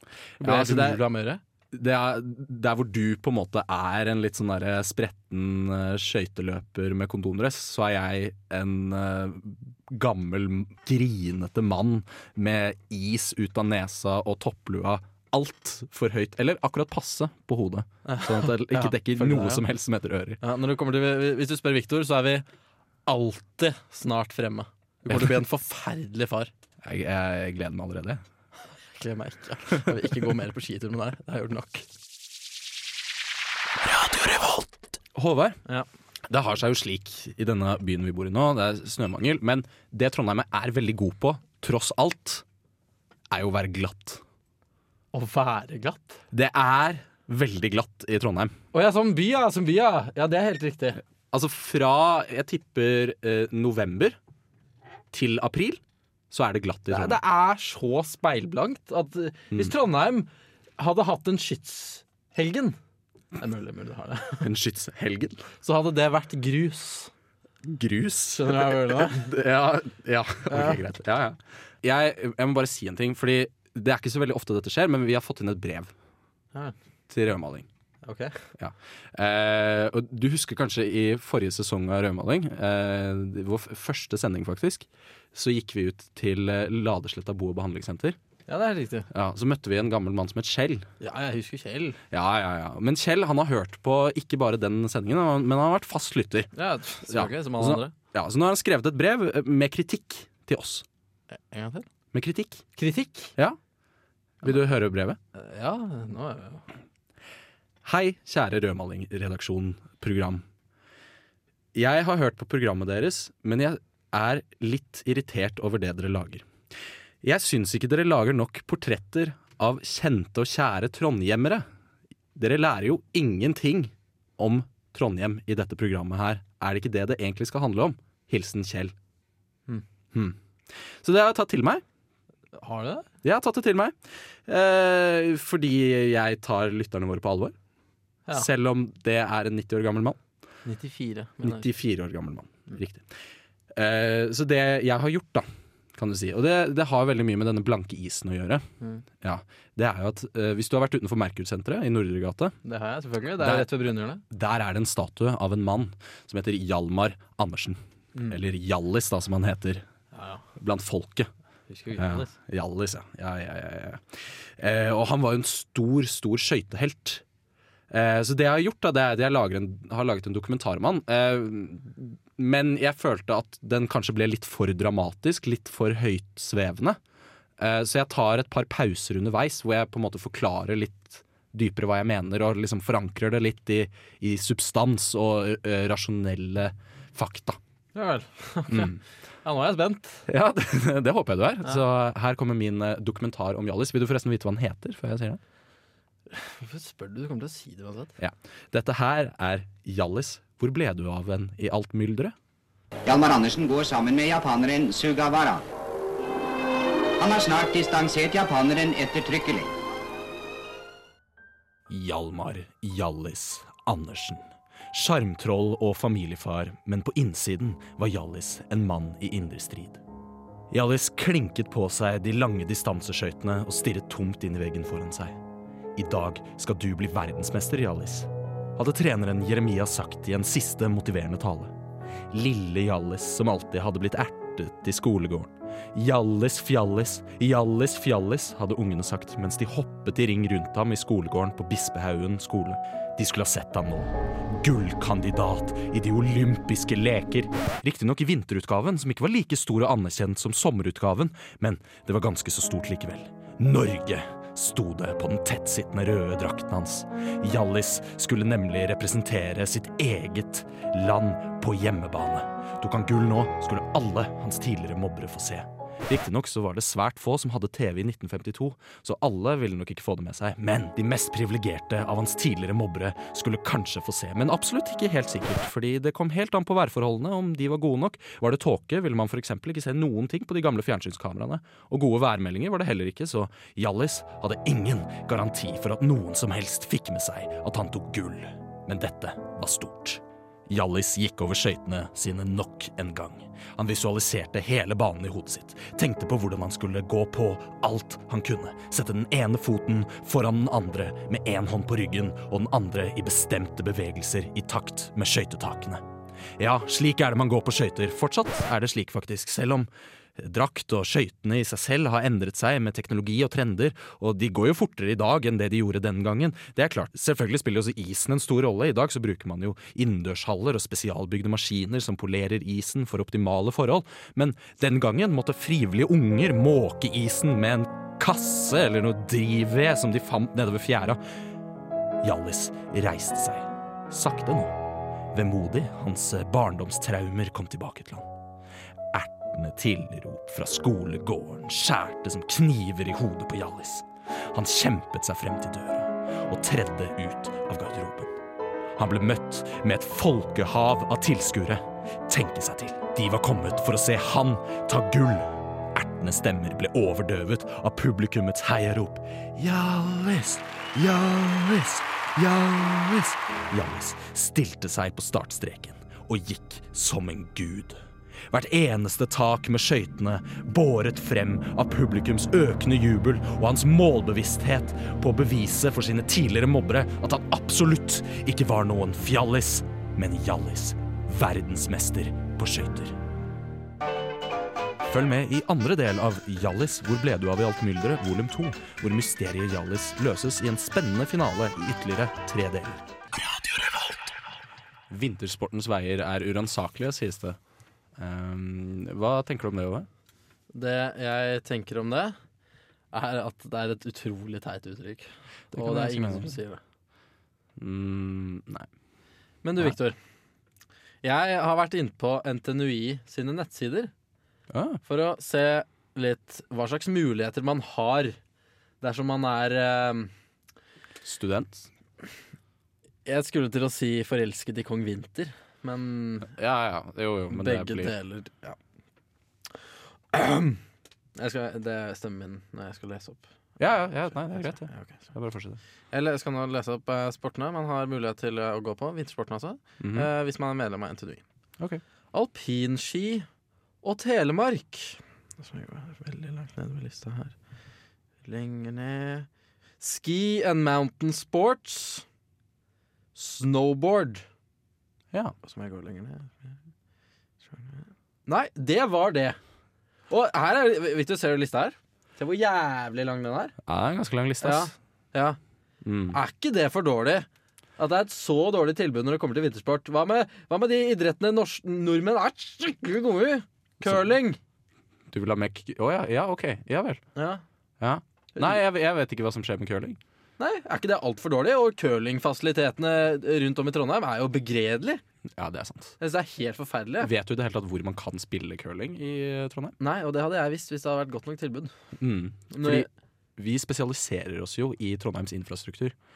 Ja, Blir altså, det helt er- urolig av humøret. det er der hvor du på en måte er en litt sånn der spretten eh, skøyteløper med kondomdress, så er jeg en eh, gammel, grinete mann med is ut av nesa og topplua altfor høyt, eller akkurat passe på hodet. Sånn at det ikke Ja, dekker følger noe deg, ja. som helst som heter ører. Ja, når det kommer til, hvis du spør Viktor, så er vi alltid snart fremme. Du kommer til å bli en forferdelig far. Jeg, jeg gleder meg allerede. Gled meg ikke. Jeg vil ikke gå mer på skitur med deg. Det har jeg gjort nok. Håvard, Ja. det har seg jo slik i denne byen vi bor i nå, det er snømangel, men det Trondheim er veldig god på, tross alt, er jo å være glatt. Å være glatt. Det er veldig glatt i Trondheim. Å ja, som by, ja. Som by, ja. Ja, det er helt riktig. Altså fra jeg tipper eh, november til april, så er det glatt i Trondheim. Det er så speilblankt at eh, hvis Trondheim hadde hatt en skytshelgen det er mulig, mulig det har det. En skytshelgen. Så hadde det vært grus. Grus. Skjønner du hva jeg mener? Ja, ja. ok, greit. Ja, ja. Jeg, jeg må bare si en ting, fordi det er ikke så veldig ofte dette skjer, men vi har fått inn et brev Ja. til rødmaling. Ok. Ja. Eh, og du husker kanskje i forrige sesong av Rødmaling, eh, vår f- første sending faktisk, så gikk vi ut til eh, Ladesletta bo- og behandlingssenter. Ja, det er helt riktig. Ja, så møtte vi en gammel mann som het Kjell. Ja, jeg husker Kjell. Ja, ja, ja. Men Kjell han har hørt på ikke bare den sendingen, han- men han har vært fast lytter. Ja, selvfølgelig. Som alle Så- andre. Ja, så nå har han skrevet et brev eh, med kritikk til oss. En gang til. Med kritikk. Kritikk? Ja. Vil du høre brevet? Ja, nå er vi Hei, kjære Rødmaling-redaksjon program. Jeg har hørt på programmet deres, men jeg er litt irritert over det dere lager. Jeg syns ikke dere lager nok portretter av kjente og kjære trondhjemmere. Dere lærer jo ingenting om Trondheim i dette programmet her. Er det ikke det det egentlig skal handle om? Hilsen Kjell. Hmm. Så det har jeg tatt til meg. Har du det? Jeg har tatt det til meg. Eh, fordi jeg tar lytterne våre på alvor. Ja. Selv om det er en 90 år gammel mann. 94. mener jeg. 94 år gammel mann. Riktig. Eh, så det jeg har gjort, da, kan du si, og det, det har veldig mye med denne blanke isen å gjøre, Mm. ja, det er jo at eh, hvis du har vært utenfor Merkur-senteret i Nordregata, Det har jeg, selvfølgelig. Det er Der- rett ved Brunhjørnet. der er det en statue av en mann som heter Hjalmar Andersen. Mm. Eller Hjallis, da, som han heter Ja, ja. blant folket. Husker vi Ja, Johannes? Hjallis, ja. ja, ja, ja, ja. Eh, og han var jo en stor, stor skøytehelt. Eh, så det jeg har gjort, da, det er at jeg lager en, har laget en dokumentar om han. Eh, men jeg følte at den kanskje ble litt for dramatisk, litt for høytsvevende. Eh, så jeg tar et par pauser underveis hvor jeg på en måte forklarer litt dypere hva jeg mener, og liksom forankrer det litt i, i substans og eh, rasjonelle fakta. Ja vel. Mm. Ja, nå er jeg spent. Ja, det, det håper jeg du er. Så her kommer min eh, dokumentar om Hjallis. Vil du forresten vite hva den heter? før jeg sier det? Hvorfor spør du? Du kommer til å si det uansett. Ja. Dette her er Hjallis. Hvor ble du av en i alt mylderet? Hjalmar Andersen går sammen med japaneren Sugawara. Han har snart distansert japaneren ettertrykkelig. Hjalmar Hjallis Andersen. Sjarmtroll og familiefar, men på innsiden var Hjallis en mann i indre strid. Hjallis klinket på seg de lange distanseskøytene og stirret tomt inn i veggen foran seg. I dag skal du bli verdensmester, Hjallis, hadde treneren Jeremias sagt i en siste motiverende tale. Lille Hjallis som alltid hadde blitt ertet i skolegården. Hjallis fjallis, Hjallis fjallis, hadde ungene sagt mens de hoppet i ring rundt ham i skolegården på Bispehaugen skole. De skulle ha sett ham nå. Gullkandidat i de olympiske leker. Riktignok i vinterutgaven, som ikke var like stor og anerkjent som sommerutgaven, men det var ganske så stort likevel. Norge sto det på den tettsittende røde drakten hans. Hjallis skulle nemlig representere sitt eget land på hjemmebane. Tok han gull nå, skulle alle hans tidligere mobbere få se. Riktignok så var det svært få som hadde TV i 1952, så alle ville nok ikke få det med seg. Men de mest privilegerte av hans tidligere mobbere skulle kanskje få se. Men absolutt ikke helt sikkert, fordi det kom helt an på værforholdene om de var gode nok. Var det tåke, ville man f.eks. ikke se noen ting på de gamle fjernsynskameraene. Og gode værmeldinger var det heller ikke, så Hjallis hadde ingen garanti for at noen som helst fikk med seg at han tok gull. Men dette var stort. Hjallis gikk over skøytene sine nok en gang. Han visualiserte hele banen i hodet sitt, tenkte på hvordan han skulle gå på alt han kunne, sette den ene foten foran den andre med én hånd på ryggen og den andre i bestemte bevegelser i takt med skøytetakene. Ja, slik er det man går på skøyter. Fortsatt er det slik, faktisk, selv om Drakt og skøytene i seg selv har endret seg med teknologi og trender, og de går jo fortere i dag enn det de gjorde den gangen. Det er klart, Selvfølgelig spiller også isen en stor rolle. I dag så bruker man jo innendørshaller og spesialbygde maskiner som polerer isen for optimale forhold, men den gangen måtte frivillige unger måke isen med en kasse eller noe drivved som de fant nede ved fjæra. Hjallis reiste seg. Sakte nå. Vemodig, hans barndomstraumer kom tilbake til ham ertende tilrop fra skolegården skjærte som kniver i hodet på Hjallis. Han kjempet seg frem til døra og tredde ut av garderoben. Han ble møtt med et folkehav av tilskuere. Tenke seg til. De var kommet for å se han ta gull. Ertende stemmer ble overdøvet av publikummets heiarop. Hjallis! Hjallis! Hjallis! Hjallis stilte seg på startstreken og gikk som en gud. Hvert eneste tak med skøytene båret frem av publikums økende jubel og hans målbevissthet på å bevise for sine tidligere mobbere at han absolutt ikke var noen fjallis, men Hjallis. Verdensmester på skøyter. Følg med i andre del av Hjallis hvor ble du av i alt mylderet, volum 2, hvor mysteriet Hjallis løses i en spennende finale i ytterligere tre deler. Vintersportens veier er uransakelige, sies det. Ehm, hva tenker du om det, Ove? Det jeg tenker om det, er at det er et utrolig teit uttrykk. kan Og det være er så ingen mange. som sier det. Mm, nei. Men du, Nei. Viktor. Jeg har vært inne på NTNUI sine nettsider Ah, for å se litt hva slags muligheter man har dersom man er eh, Student. Jeg skulle til å si forelsket i kong Vinter, men Ja, ja. Jo, jo, men begge det blir deler. Ja. Jeg skal, det er stemmen min når jeg skal lese opp. Ja, ja. ja nei, det er greit, det. Ja, ok, så. Jeg bare fortsetter. Jeg le- skal nå lese opp eh, sportene man har mulighet til eh, å gå på. Vintersporten, altså. Mhm. eh, hvis man er medlem av NTNU. Ok. Alpinski og Telemark. Som jo er veldig langt nede ved lista her. Lenger ned Ski and mountain sports. Snowboard. Ja. Som jeg går lenger ned Nei, det var det. Og her er Victor, ser du lista her? Se hvor jævlig lang den er. Ja, det er en ganske lang liste, ass. Ja. Mm. Er ikke det for dårlig? At det er et så dårlig tilbud når det kommer til vintersport. Hva med, hva med de idrettene norsk, nordmenn er skikkelig gode i? Curling. Du vil ha mek... Å ja, ja, OK. Ja vel. Ja. Ja. Nei, jeg, jeg vet ikke hva som skjer med curling. Nei, er ikke det altfor dårlig? Og curlingfasilitetene rundt om i Trondheim er jo begredelige. Ja, det er sant. Jeg synes det er helt forferdelig. Vet du i det hele tatt hvor man kan spille curling i eh, Trondheim? Nei, og det hadde jeg visst hvis det hadde vært godt nok tilbud. Mm. Når Fordi vi spesialiserer oss jo i Trondheims infrastruktur.